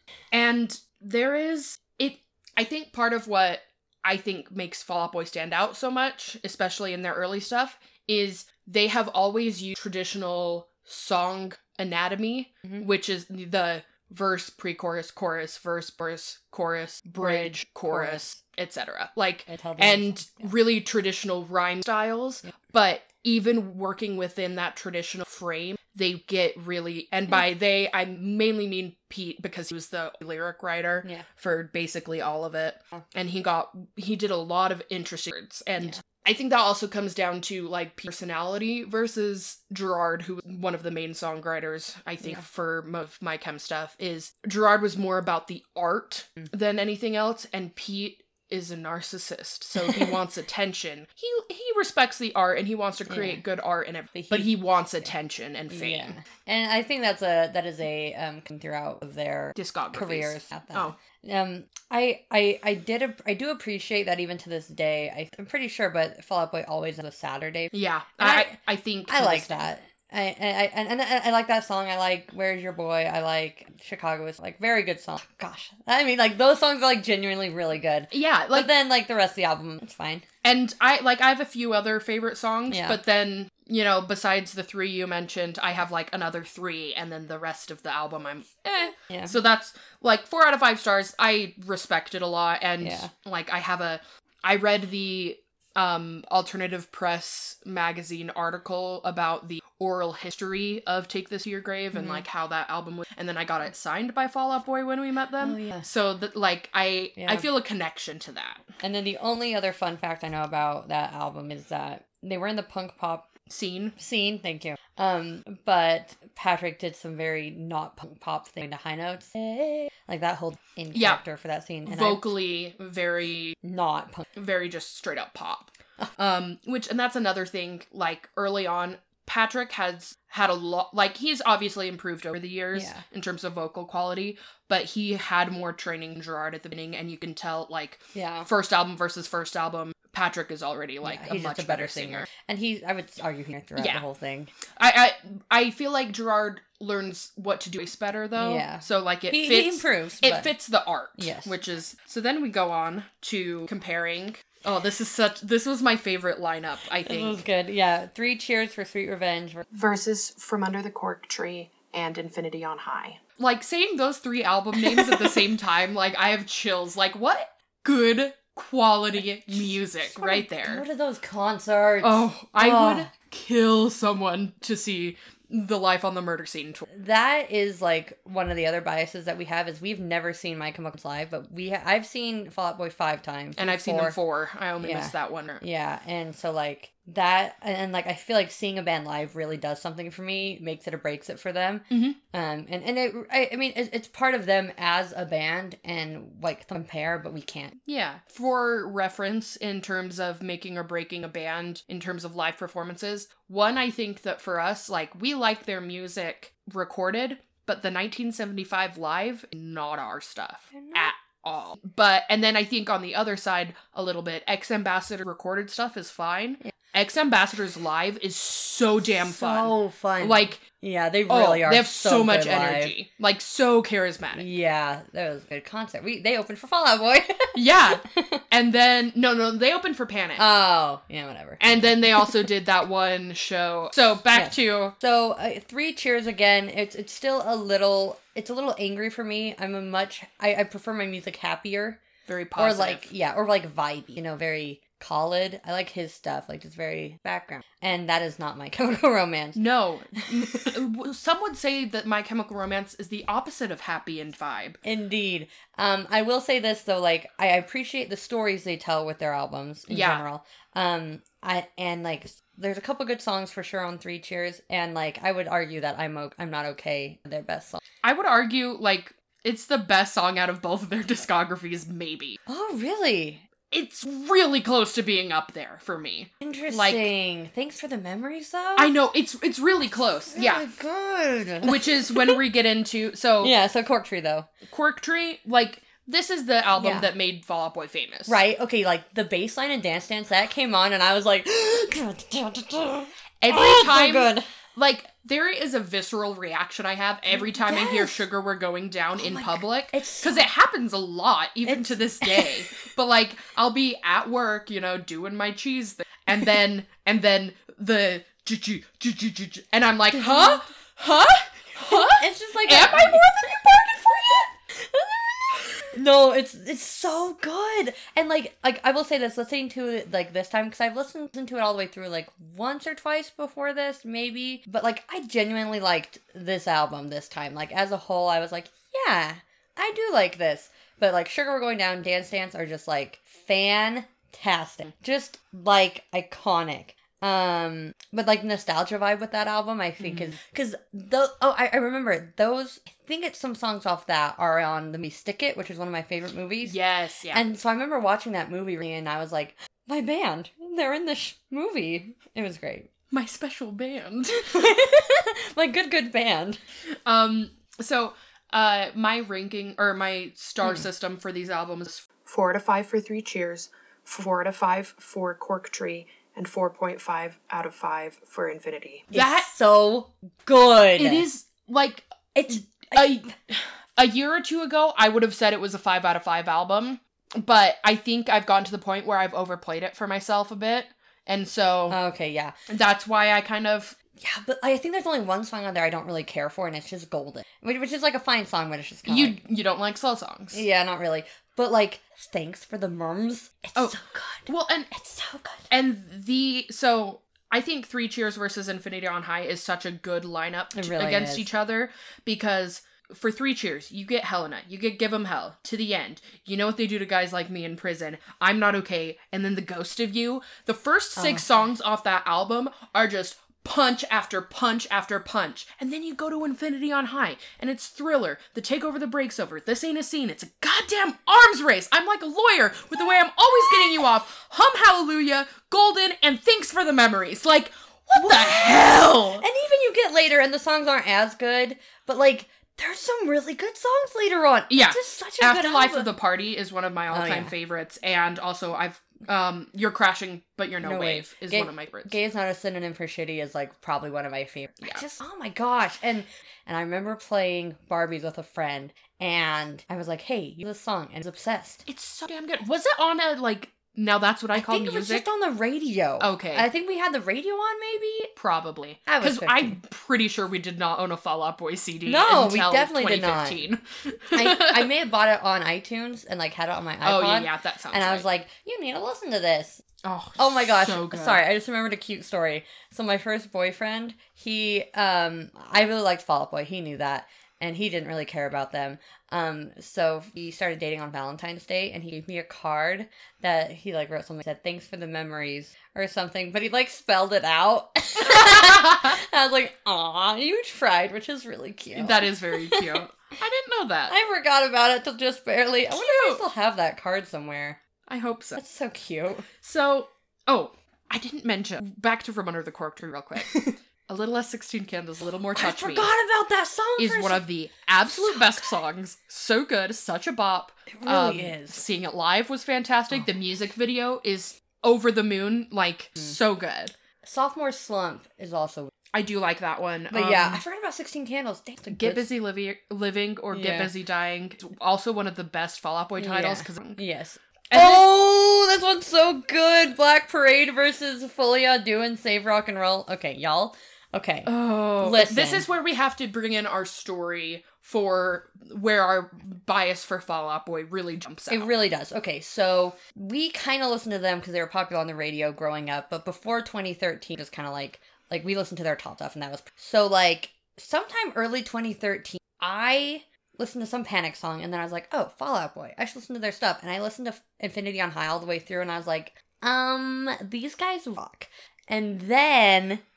and there is it. I think part of what I think makes Fall Out Boy stand out so much, especially in their early stuff, is they have always used traditional song anatomy, Mhm. which is the verse, pre-chorus, chorus, verse, verse, chorus, bridge, chorus, chorus. etc. Like I tell them and myself, yeah. really traditional rhyme styles Yeah. but even working within that traditional frame they get really and by they i mainly mean pete because he was the lyric writer Yeah. for basically all of it Yeah. and he got he did a lot of interesting words and Yeah. i think that also comes down to like personality versus gerard who was one of the main songwriters i think Yeah. for most of my chem stuff is gerard was more about the art Mm. than anything else and pete is a narcissist so he wants attention he he respects the art and he wants to create Yeah. good art and everything But but he- he wants attention and fame Yeah. And I think that's a that is a um throughout of their discographies careers at that. oh Um, I I I did ap- I do appreciate that even to this day. I, I'm pretty sure, but Fall Out Boy always has a Saturday. yeah And I, I- I think I to like this- that. I, I, I and, and I I like that song. I like "Where's Your Boy." I like "Chicago" is like very good song. Gosh, I mean, like those songs are like genuinely really good. yeah But like then, like the rest of the album, it's fine. And I like I have a few other favorite songs, Yeah. but then you know besides the three you mentioned, I have like another three, and then the rest of the album I'm eh. Yeah. So that's like four out of five stars. I respect it a lot, and Yeah. like I have a I read the um alternative press magazine article about the oral history of Take This to Your Grave and Mhm. like how that album was, and then I got it signed by Fall Out Boy when we met them. Oh, yeah. So that like I Yeah. I feel a connection to that And then the only other fun fact I know about that album is that they were in the punk pop scene. scene. Thank you. Um, but Patrick did some very not punk pop thing to high notes, Hey. like that whole in Yeah. character for that scene. And I, vocally very not punk. very just straight up pop um which and that's another thing like early on Patrick has had a lot, like, he's obviously improved over the years Yeah. in terms of vocal quality, but he had more training than Gerard at the beginning, and you can tell, like, Yeah. first album versus first album, Patrick is already, like, Oh. Yeah, a he's just much a better better, singer. singer. And he, I would argue, here throughout Yeah. the whole thing. I, I I feel like Gerard learns what to do better, though. Yeah. So, like, it he, he fits. improves. it but- fits the art Yes. which is so then we go on to comparing oh this is such this was my favorite lineup i This was think good. Yeah. Three cheers for Sweet Revenge. Versus From Under the Cork Tree and Infinity on High. like saying those three album names at the same time like i have chills like what good quality music Just wanna right Go there to those concerts. oh i Ah. would kill someone to see the life on the murder scene tour That is like one of the other biases that we have is we've never seen My Chemical Romance live, but we ha- I've seen Fall Out Boy five times, and i've seen them four i only Yeah. missed that one Yeah, and so like that, and, and, like I feel like seeing a band live really does something for me, makes it or breaks it for them. Mhm. Um, and and it, I, I mean, it's, it's part of them as a band, and like compare, but we can't. Yeah. For reference, in terms of making or breaking a band, in terms of live performances, one, I think that for us, like, we like their music recorded, but the 1975 live, not our stuff They're not- at all. But, and then I think on the other side, a little bit, ex ambassador recorded stuff is fine. Yeah. Ex ambassadors live is so damn fun. so fun. Like, yeah, they oh, really are. they have so, much good live. energy, like, so charismatic. Yeah, that was a good concert. We they opened for Fallout Boy. yeah. And then, no, no, they opened for Panic. oh, yeah, whatever. And then they also did that one show. So back to So uh, three cheers again. It's it's still a little it's a little angry for me. I'm a much I, I prefer my music happier very positive. or like yeah or like vibey. You know, very Khalid. I like his stuff like just very background. And that is not my Chemical Romance. no, some would say that My Chemical Romance is the opposite of happy and vibe. Indeed. Um, I will say this though, like I appreciate the stories they tell with their albums in Yeah. general. Um, I and like s- there's a couple good songs for sure on Three Cheers, and like I would argue that I'm o- I'm not okay. Their best song. I would argue like it's the best song out of both of their discographies. Maybe Oh really? it's really close to being up there for me. Interesting. Thanks for the memories though. I know it's it's really close. Yeah. Good. Which is when we get into so yeah, so Cork Tree though. Cork Tree. Like this is the album Yeah. that made Fall Out Boy famous. Right? Okay, like the bass line and dance dance that came on and I was like Every Oh, so time good. like there is a visceral reaction I have every time I hear Yes. sugar we're going down in my public God. It's cuz it happens a lot even to this day. but like I'll be at work, you know, doing my cheese thing and then and then the ju- ju- ju- ju- ju- ju- and I'm like, "Huh? Huh? Huh? It's just like Am I more than you bargained for yet?" No, it's it's so good. And like like I will say this, listening to it like this time because I've listened to it all the way through like once or twice before this, maybe. But like I genuinely liked this album this time. Like as a whole, I was like, yeah, I do like this. But like Sugar We're Going Down, Dance Dance are just like fantastic. Just like iconic. Um, but like nostalgia vibe with that album, I think Mm-hmm. is because the oh, I, I remember those. I think it's some songs off that are on the Me Stick It, which is one of my favorite movies. Yes, yeah. and so I remember watching that movie and I was like, my band, they're in this sh- movie. It was great. my special band. like good, good band. um so uh my ranking or my star system for these albums is Four out of five for Three Cheers, four out of five for Cork Tree, and 4.5 out of five for Infinity. That- it's so good. it is like It's a, a year or two ago, I would have said it was a five out of five album, but I think I've gotten to the point where I've overplayed it for myself a bit. And so okay. Yeah, that's why I kind of. yeah. But I think there's only one song on there I don't really care for, and it's just Golden, which, which is like a fine song, but it's just kinda You like- you don't like slow songs. Yeah, not really. But like, thanks for the merms. It's Oh. so good. Well, and It's so good. and the so I think Three Cheers versus Infinity on High is such a good lineup It t- really against is. each other because for Three Cheers you get Helena, you get Give 'Em Hell to the end. You know what they do to guys like me in prison? I'm not okay, and then the Ghost of You. The first six songs off that album are just punch after punch after punch, and then you go to Infinity on High, and it's Thriller, The Takeover, The Breaks Over. This ain't a scene. It's a goddamn arms race. I'm like a lawyer with the way I'm always getting you off. Hum Hallelujah, Golden, and Thanks for the Memories. Like. What the hell? And even you get later, and the songs aren't as good, but like there's some really good songs later on. Yeah. it's just such a good Afterlife album. of the Party is one of my all-time Oh, yeah. favorites, and also I've um You're Crashing But You're No, No wave, Wave. is Gay- one of my favorites. Gay is not a synonym for shitty is like probably one of my favorite. Yeah. I just oh my gosh. And and I remember playing Barbies with a friend and I was like, hey, you this song and I was obsessed. It's so damn good. Was it on a like now that's what I, call think it was music? just on the radio. okay. I think we had the radio on maybe. Probably. I was Because I'm 15. pretty sure we did not own a Fall Out Boy CD. No, we until definitely did not. 2015. I, I may have bought it on iTunes and like had it on my iPod. oh, yeah, yeah, that sounds And I was right. like, you need to listen to this. oh, Oh my gosh. so good. Sorry, I just remembered a cute story. So my first boyfriend, he um I really liked Fall Out Boy, he knew that. And he didn't really care about them. Um, so he started dating on Valentine's Day and he gave me a card that he like wrote something that said, Thanks for the memories or something, but he like spelled it out. I was like, Aw, you tried, which is really cute. That is very cute. I didn't know that. I forgot about it till just barely. I wonder if I Cute. still have that card somewhere. I hope so. That's so cute. So, oh, I didn't mention. Back to From Under the Cork Tree, real quick. a little less 16 Candles, a little more I Touch forgot Me about that song. is for a one of the absolute best songs. So good, such a bop. It Oh. Um, Seeing it live was fantastic. The music video is over the moon, like Mm. so good. Sophomore slump is also. I do like that one. But Um, yeah, I forgot about Sixteen Candles. Dang, it's a Get good- Busy Livi- Living or Get Yeah. Busy Dying. It's Also one of the best Fall Out Boy titles. Yeah. Cause, Yes. And then- oh, this one's so good. Black Parade versus Folia doing Save Rock and Roll. Okay, y'all. Okay. Oh, Listen. this is where we have to bring in our story for where our bias for Fall Out Boy really jumps out. It really does. Okay, so we kind of listened to them because they were popular on the radio growing up, but before 2013, just kind of like like we listened to their top stuff, and that was so like sometime early 2013, I listened to some Panic song, and then I was like, oh, Fallout Boy, I should listen to their stuff, and I listened to Infinity on High all the way through, and I was like, um, these guys rock, and then